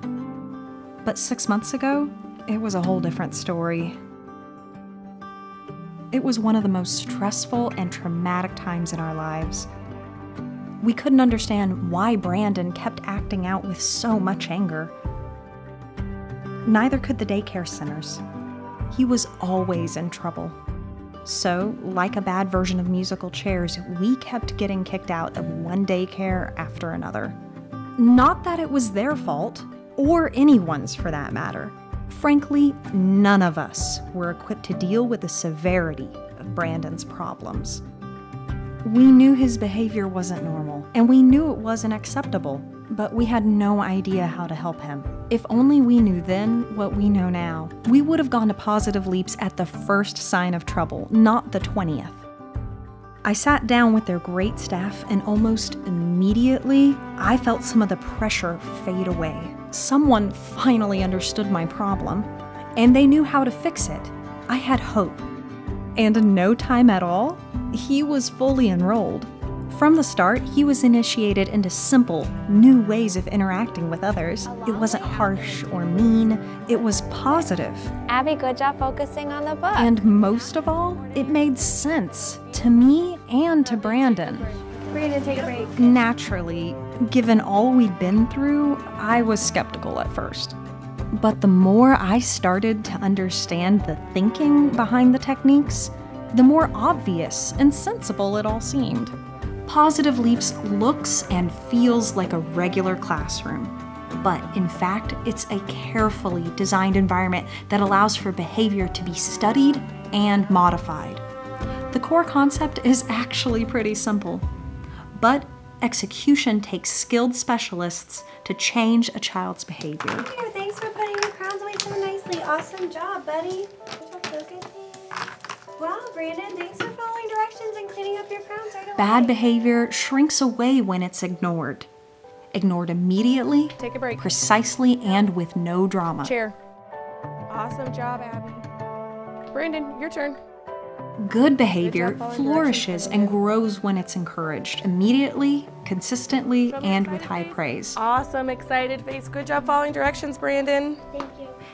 But six months ago, it was a whole different story. It was one of the most stressful and traumatic times in our lives. We couldn't understand why Brandon kept acting out with so much anger. Neither could the daycare centers. He was always in trouble. So, like a bad version of musical chairs, we kept getting kicked out of one daycare after another. Not that it was their fault, or anyone's for that matter. Frankly, none of us were equipped to deal with the severity of Brandon's problems. We knew his behavior wasn't normal, and we knew it wasn't acceptable, but we had no idea how to help him. If only we knew then what we know now, we would have gone to Positive Leaps at the first sign of trouble, not the 20th. I sat down with their great staff, and almost immediately, I felt some of the pressure fade away. Someone finally understood my problem, and they knew how to fix it. I had hope. And in no time at all, he was fully enrolled. From the start, he was initiated into simple, new ways of interacting with others. It wasn't harsh or mean, it was positive. Abby, good job focusing on the book. And most of all, it made sense to me and to Brandon. Brandon, take a break. Naturally, given all we'd been through, I was skeptical at first. But the more I started to understand the thinking behind the techniques, the more obvious and sensible it all seemed. Positive Leaps looks and feels like a regular classroom, but in fact, it's a carefully designed environment that allows for behavior to be studied and modified. The core concept is actually pretty simple, but execution takes skilled specialists to change a child's behavior. Here, thanks for putting your crowns away so nicely. Awesome job, buddy. Good job focusing. Wow, Brandon, thanks for following directions and cleaning up your crowns right away. Bad behavior shrinks away when it's ignored. Ignored immediately, Take a break. precisely, and with no drama. Chair. Awesome job, Abby. Brandon, your turn. Good behavior Good job following flourishes and grows when it's encouraged immediately, consistently, and with high praise. Awesome, excited face. Good job following directions, Brandon. Thank you.